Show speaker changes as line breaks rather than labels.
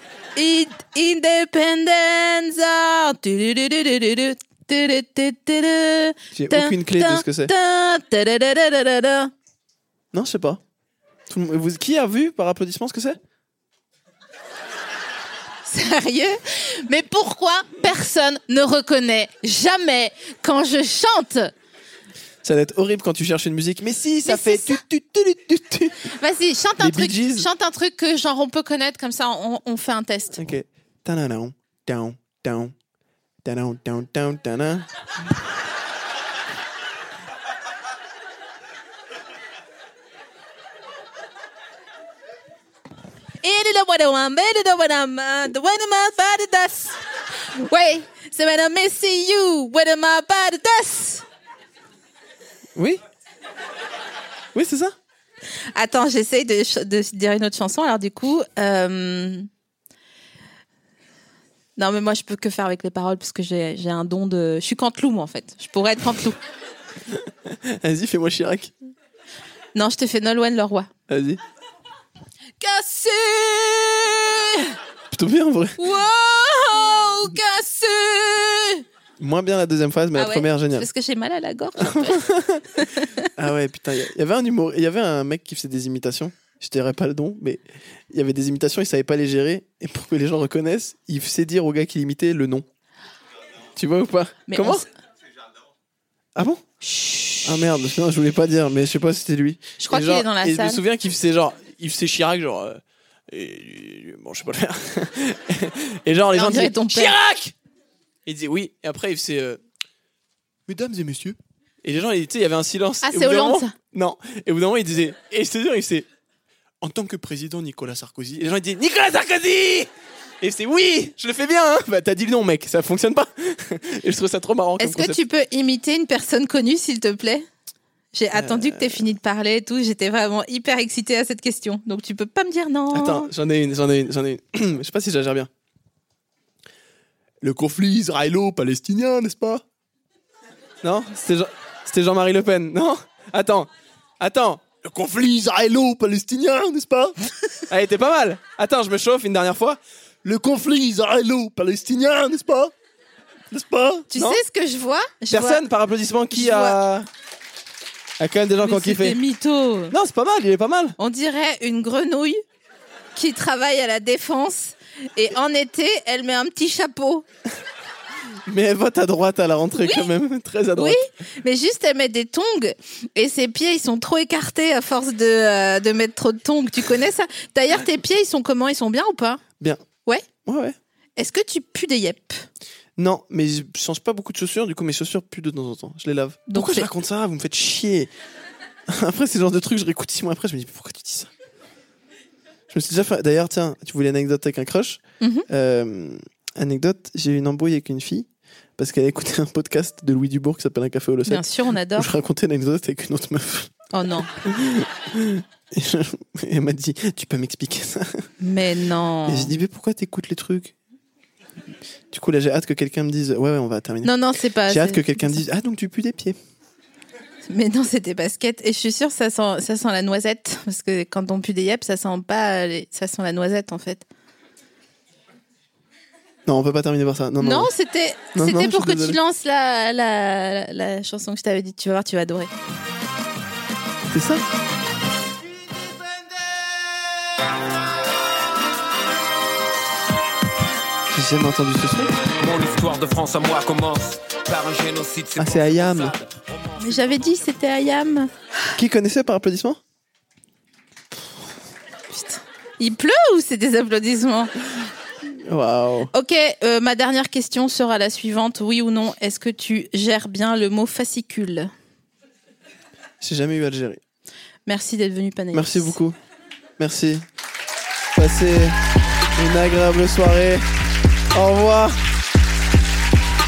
I, independenza. Tudududududu. Tududududu.
J'ai aucune clé de ce que c'est.
Tin, tin, tadadadadada.
Non, je sais pas. Tout le monde- vous- qui a vu par applaudissement ce que c'est
Sérieux Mais pourquoi personne ne reconnaît jamais quand je chante
Ça doit être horrible quand tu cherches une musique. Mais si, ça
Mais
fait
c'est
tu, tu, tu, tu, tu, tu.
Vas-y, chante un
Les
truc.
Bee Gees.
Chante un truc que genre on peut connaître comme ça, on, on fait un test.
Ok. Tananan, down, down, down, down, down, down.
Ah, Ouais, c'est Madame Missy You, what am I about this?
Oui. Oui, c'est ça.
Attends, j'essaye de, ch- de dire une autre chanson, alors du coup. euh, Non, mais moi je peux que faire avec les paroles parce que j'ai j'ai un don de. Je suis Cantelou, moi en fait. Je pourrais être Cantelou.
Vas-y, fais-moi Chirac.
non, je t'ai fait Nolwenn Leroy.
Vas-y.
Cassé!
Plutôt bien en vrai.
Wow! Cassé!
Moins bien la deuxième phrase, mais
Ah
la
ouais,
première
c'est
géniale.
Parce que j'ai mal à la gorge.
Ah ouais, putain, il y a- il y avait un humour, il y avait un mec qui faisait des imitations. Je dirais pas le don, mais il y avait des imitations, il savait pas les gérer et pour que les gens reconnaissent, il faisait dire au gars qui l'imitait le nom. Tu vois ou pas
Mais
Comment
on s-
Ah bon Ah merde, non, je voulais pas dire, mais je sais pas si c'était lui.
Je crois
Et
qu'il
genre-
est dans la
et Je me
salle.
souviens qu'il faisait genre, il faisait Chirac genre. euh, et, bon, je sais pas le faire. et genre les
On
gens
dirait
disaient
ton père.
Chirac. Il disait oui. Et après il faisait euh, Mesdames et messieurs. Et les gens, ils- tu sais, il y avait un silence.
Ah,
Et au
c'est
bout d'un
Hollande,
moment-
ça.
Non. Et au bout d'un moment, il disait et c'est dur, il disait en tant que président Nicolas Sarkozy. Et les gens ils disaient Nicolas Sarkozy. Et c'est oui, je le fais bien. Hein. Bah t'as dit le nom, mec, ça fonctionne pas. et je trouve ça trop marrant. comme
Est-ce que
concept.
tu peux imiter une personne connue, s'il te plaît J'ai
Euh,
attendu que tu aies fini de parler et tout. J'étais vraiment hyper excitée à cette question. Donc tu peux pas me dire non.
Attends, j'en ai une, j'en ai une, j'en ai une. Je sais pas si j'agère bien. Le conflit israélo-palestinien, n'est-ce pas Non C'était Jean- c'était Jean-Marie Le Pen, non Attends, attends. Le conflit israélo-palestinien, n'est-ce pas Elle était pas mal. Attends, je me chauffe une dernière fois. Le conflit israélo-palestinien, n'est-ce pas N'est-ce pas
Tu
Non
sais ce que je vois je
Personne, par applaudissement, qui
Je
a... a quand même des gens
vois...
qui ont
Mais c'est des
kiffé.
mythos.
Non, c'est pas mal, il est pas mal.
On dirait une grenouille qui travaille à la défense et en été, elle met un petit chapeau.
Mais elle vote à droite à la rentrée quand même, très à droite.
Oui, mais juste elle met des tongs et ses pieds ils sont trop écartés à force de, euh, de mettre trop de tongs. Tu connais ça D'ailleurs, tes pieds ils sont comment Ils sont bien ou pas
Bien.
Ouais
Ouais, ouais.
Est-ce que tu pues des yep
Non, mais je change pas beaucoup de chaussures, du coup mes chaussures puent de temps en temps. Je les lave.
Donc
pourquoi je
c'est-
raconte ça Vous me faites chier. après, c'est le genre de truc, je réécoute six mois après, je me dis pourquoi tu dis ça Je me suis déjà fait. D'ailleurs, tiens, tu voulais une anecdote avec un crush
Mhm.
Euh, Anecdote, j'ai eu une embrouille avec une fille parce qu'elle écoutait un podcast de Louis Dubourg qui s'appelle Un café au le
Bien
Sept,
sûr, on
où
adore.
je racontais une anecdote avec une autre meuf.
Oh non.
Et je- et elle m'a dit Tu peux m'expliquer ça
Mais non.
Et j'ai dit, mais pourquoi t'écoutes les trucs Du coup, là, j'ai hâte que quelqu'un me dise, ouais, ouais, on va terminer.
Non, non, c'est pas.
j'ai hâte
c'est-
que quelqu'un me dise, ah, donc tu pues des pieds.
Mais non, c'est des baskets. Et je suis sûre, ça sent, ça sent la noisette. Parce que quand on pue des yep, ça sent pas. les- Ça sent la noisette, en fait.
Non, on peut pas terminer par ça. Non, non.
Non, c'était
Non, non,
c'était
je
pour
suis
que
désolé.
tu lances la, la, la, la chanson que je t'avais dit. Tu vas voir, tu vas adorer.
C'est ça J'ai jamais entendu ce son. Ah,
Mon histoire de France à moi commence par un génocide.
Ah, c'est Ayam.
Mais J'avais dit, c'était Ayam.
Qui connaissait par applaudissement
Putain. Il pleut ou c'est des applaudissements
Waouh.
Ok, euh, ma dernière question sera la suivante. Oui ou non, est-ce que tu gères bien le mot fascicule
J'ai jamais eu Algérie.
Merci d'être venu, Panaïs.
Merci beaucoup. Merci. Passez une agréable soirée. Au revoir.